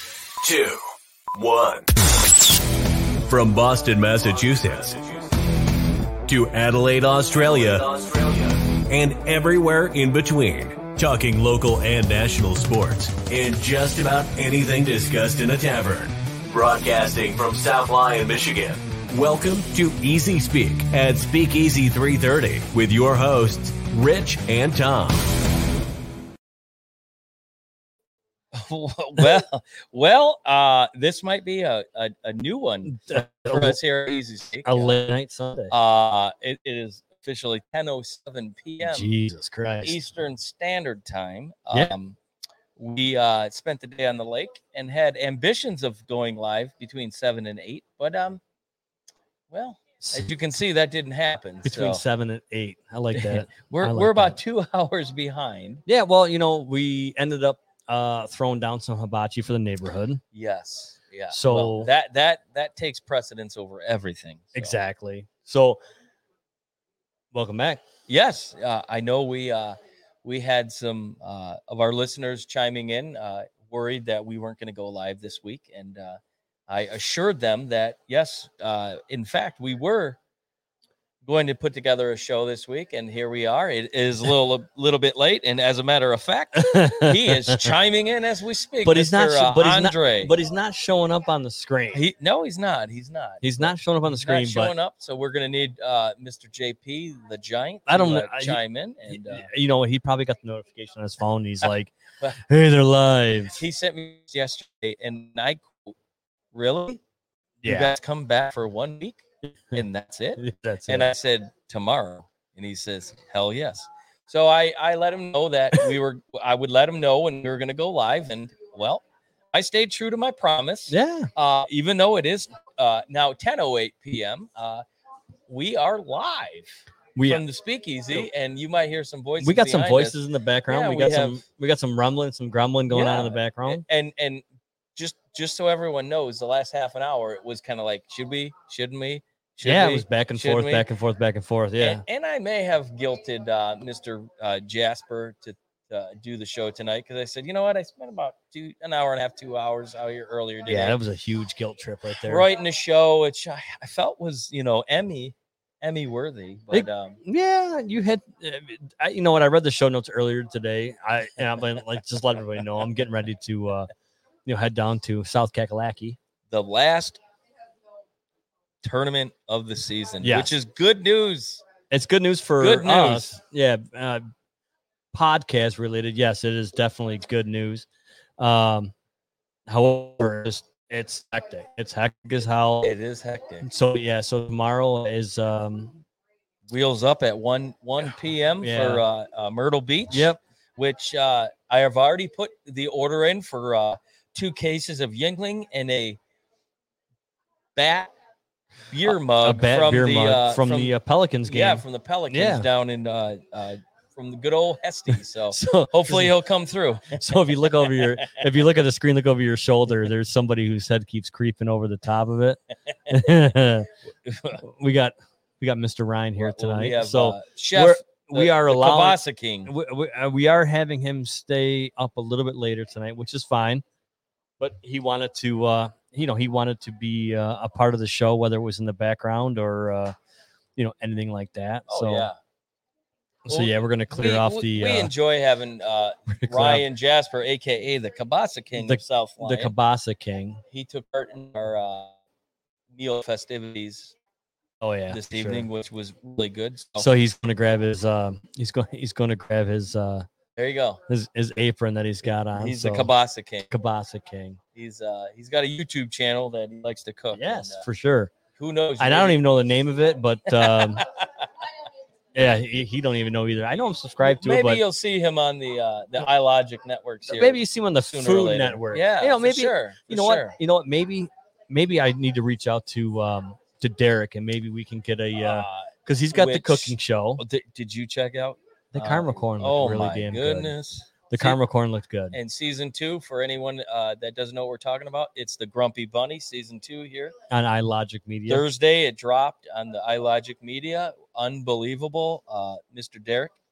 two, one. From Boston, Massachusetts to Adelaide, Australia, and everywhere in between. Talking local and national sports and just about anything discussed in a tavern. Broadcasting from South Lyon, Michigan. Welcome to Easy Speak at Speakeasy 330 with your hosts, Rich and Tom. well, well, uh, this might be a, a, a new one Mm, for us here at Easy Speak. A late night Sunday. Uh, it, it is officially 10:07 p.m. Jesus Christ. Eastern Standard Time. Yeah. Um, we uh, spent the day on the lake and had ambitions of going live between seven and eight, but um, well, as you can see, that didn't happen. Between so seven and eight. I like that. we're I like we're about that. two hours behind. yeah, well, you know, we ended up uh throwing down some hibachi for the neighborhood. Yes. Yeah. So- that that that takes precedence over everything. so. Exactly. So welcome back. Yes, uh, I know we uh, we had some uh, of our listeners chiming in, uh, worried that we weren't going to go live this week, and uh, I assured them that yes, uh, in fact, we were going to put together a show this week, and here we are. It is a little a little bit late, and as a matter of fact, he is chiming in as we speak. But he's not Mr., sho- uh, but he's not- Andre. but he's not showing up on the screen. he no, he's not. He's not. he's not showing up on the He's not screen, but showing up, so we're gonna need uh, Mr. JP, the giant. I don't to, know, uh, I- chime in, y- and uh, you know, he probably got the notification on his phone. and He's like, Well- Hey, they're live. he sent me this yesterday, and I quote, really, you Yeah. guys come back for one week, and that's it. That's and it. I said tomorrow, and he says, hell yes. So I I let him know that we were I would let him know when we were going to go live, and well, I stayed true to my promise. yeah. Uh, even though it is uh, now 10:08 p.m. Uh, we are live We from the speakeasy, and you might hear some voices. we got some behind us. voices in the background. Yeah, we we got have- some we got some rumbling, some grumbling going on in the Yeah, background. and and just just so everyone knows the last half an hour it was kind of like should we shouldn't we should yeah, we? it was back and Should forth, we? back and forth, back and forth. Yeah. and, and i may have guilted uh mr uh jasper to uh, do the show tonight because i said you know what i spent about two an hour and a half two hours out here earlier today yeah, that was a huge guilt trip right there. writing a show which I, I felt was you know emmy emmy worthy but um Yeah, you had. uh, I, you know what? I read the show notes earlier today. I and I'm gonna, like just let everybody know I'm getting ready to, uh, you know, head down to South Kakalaki. the last tournament of the season Yes. which is good news It's good news for Good news. us. Yeah, uh, podcast related. Yes, it is definitely good news. Um, however, it's, it's hectic. It's hectic as hell. it is hectic So yeah, so tomorrow is um wheels up at 1 1 p.m Yeah. for uh, uh, myrtle beach yep, which uh, i have already put the order in for uh, two cases of yingling and a bat beer a mug bad beer mug uh, from, the uh, Pelicans game. yeah from the pelicans Yeah. down in uh, uh, from the good old hesty so so hopefully he'll come through so if you look over your if you look at the screen, look over your shoulder, there's somebody whose head keeps creeping over the top of it. we got we got Mr. Ryan here Well, tonight. we have, so uh, chef we're- the- we are the allowing Kibasa king we, we, uh, we are having him stay up a little bit later tonight, which is fine. But he wanted to, uh, you know, he wanted to be uh, a part of the show, whether it was in the background or, uh, you know, anything like that. oh so, yeah so Well, yeah, we're gonna clear we, off we- the we uh, enjoy having uh, clear off ryan jasper aka the kabasa king The- of south the Lyon. Kabasa King. he took part in our uh, meal festivities Oh yeah, this sure. evening, which was really good. So, So he's gonna grab his, uh, he's going, he's gonna grab his, uh, there you go. his, his apron that he's got on. He's so. the Kabasa King. Kabasa King. He's uh he's got a YouTube channel that he likes to cook. and, Yes, uh, for sure. who knows? And I don't maybe- even know the name of it, but um, Yeah, he, he don't even know either. I know I'm subscribed to maybe it, but you'll see him on the uh the iLogic networks here. maybe you see him on the sooner or Food later. Network. Yeah, you know, for maybe sure, for you know sure. what, you know what, maybe maybe I need to reach out to um to Derek and maybe we can get a Uh, because he's got the which- cooking show. well, did, did you check out? The uh, caramel corn looked Oh really my damn good. goodness! The See- caramel corn looked good. And season two, for anyone uh, that doesn't know what we're talking about, it's the Grumpy Bunny season two here. On iLogic Media. Thursday it dropped on the iLogic Media. Unbelievable. Uh, Mr. Derek,